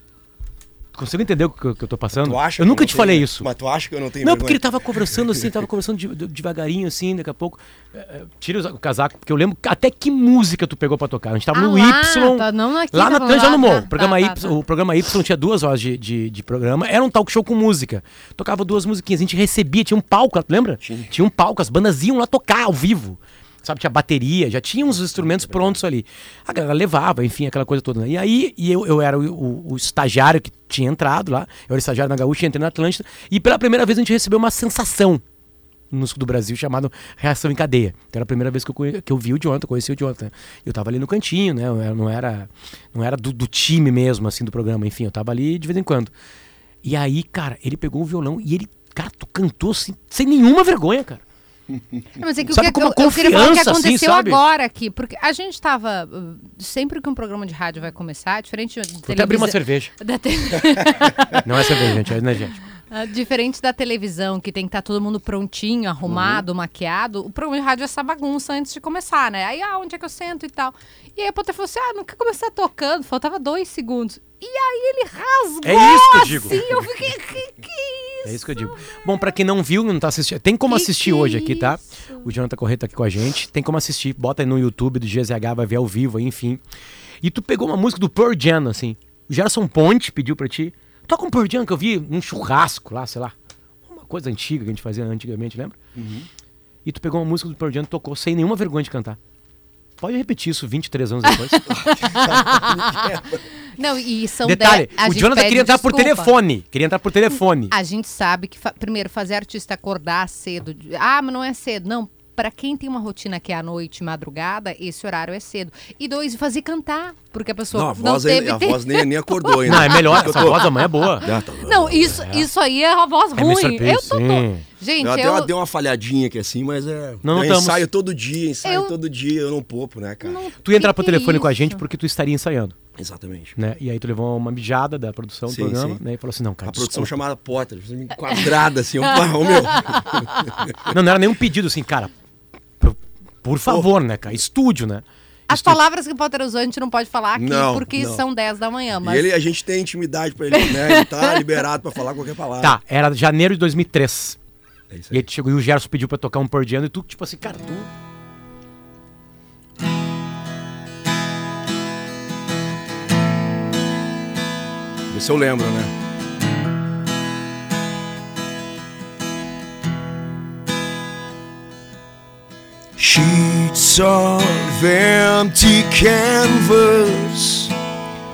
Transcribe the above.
Consegue entender o que, eu, que eu tô passando? eu nunca eu te falei isso. Mas tu acha que eu não tenho Não, vergonha? porque ele tava conversando assim, tava conversando de, de, devagarinho assim, daqui a pouco. É, é tira o casaco, porque eu lembro até que música tu pegou pra tocar. A gente tava ah, no lá, Y. Tá, não aqui, lá na Tanja no Morro. Tá, programa tá, y, tá, O programa Y tinha duas horas de, de, de, programa. Era um talk show com música. Tocava duas musiquinhas. A gente recebia, tinha um palco, lembra? Tinha, tinha um palco, as bandas iam lá tocar ao vivo sabe, tinha bateria, já tinha uns instrumentos prontos ali. A galera levava, enfim, aquela coisa toda. Né? E aí e eu, eu era o, o, o, estagiário que tinha entrado lá, eu era estagiário na Gaúcha, entrei na Atlântida, e pela primeira vez a gente recebeu uma sensação no sul do Brasil chamado Reação em Cadeia. Então era a primeira vez que eu, conhe- que eu vi o Jonathan, conheci o Jonathan. Eu tava ali no cantinho, né? Eu não era, não era do, do time mesmo, assim, do programa. Enfim, eu tava ali de vez em quando. E aí, cara, ele pegou o violão e ele, cara, tu cantou assim, sem nenhuma vergonha, cara. Mas é que Sabe o que, eu, eu queria falar o que assim, aconteceu sabe? agora aqui. Porque a gente tava. uh, Sempre que um programa de rádio vai começar, diferente da Vou até abrir uma cerveja. te- Não é cerveja, gente, é energético. Ah, Diferente da televisão, que tem que estar todo mundo prontinho, arrumado, Uhum. maquiado, o programa de rádio é essa bagunça antes de começar, né? Aí, ah, onde é que eu sento e tal. E aí a Potter falou assim: ah, não quer começar tocando, faltava dois segundos. E aí ele rasgou. É isso que eu digo. Assim, eu fiquei, que, que isso? É isso que eu digo. Bom, pra quem não viu, não tá assistindo, tem como Que assistir que hoje aqui, tá? isso? O Jonathan Correia tá aqui com a gente. Tem como assistir. Bota aí no YouTube do GZH, vai ver ao vivo, aí, enfim. E tu pegou uma música do Pearl Jam, assim. O Gerson Ponte pediu pra ti. Toca um Pearl Jam que eu vi num churrasco lá, sei lá. Uma coisa antiga que a gente fazia antigamente, lembra? E tu pegou uma música do Pearl Jam e tocou sem nenhuma vergonha de cantar. Pode repetir isso 23 anos depois. Não, e são Detalhe, dez- o Jonathan queria entrar por desculpa. telefone. Queria entrar por telefone. A gente sabe que, fa- primeiro, fazer artista acordar cedo. de- Ah, mas não é cedo. Não, pra quem tem uma rotina que é à noite, madrugada, esse horário é cedo. E dois, fazer cantar. Porque a pessoa Não, a não, voz, teve aí, a voz nem, nem acordou ainda. Não, é melhor. Essa tô- voz da mãe é boa. Ah, tá- Não, isso, isso aí é uma voz É ruim. P, eu tô, tô-. Gente, Eu até eu, dei uma falhadinha aqui assim, mas é. Não eu notamos. ensaio todo dia, ensaio Eu- todo dia, eu não poupo, né, cara? não- Tu ia entrar é telefone com a gente porque tu estaria ensaiando, Exatamente. né? E aí tu levou uma mijada da produção do Sim, programa, sim. né? E falou assim, não, cara, A produção desculpa. chamada Potter, quadrada assim, ô, meu. Não, não era nenhum pedido assim, cara, por, favor, né, cara? Estúdio, né? As palavras que o Potter usou a gente não pode falar aqui Não, porque não. são 10 da manhã. Mas E ele, a gente tem intimidade pra ele, né? Ele tá liberado pra falar qualquer palavra. Tá, era janeiro de 2003. É isso E aí. aí tu chegou e o Gerson pediu pra tocar um Pearl Jam e tu, tipo assim, cara, tu... Vê se eu lembro, né? Sheets of empty canvas,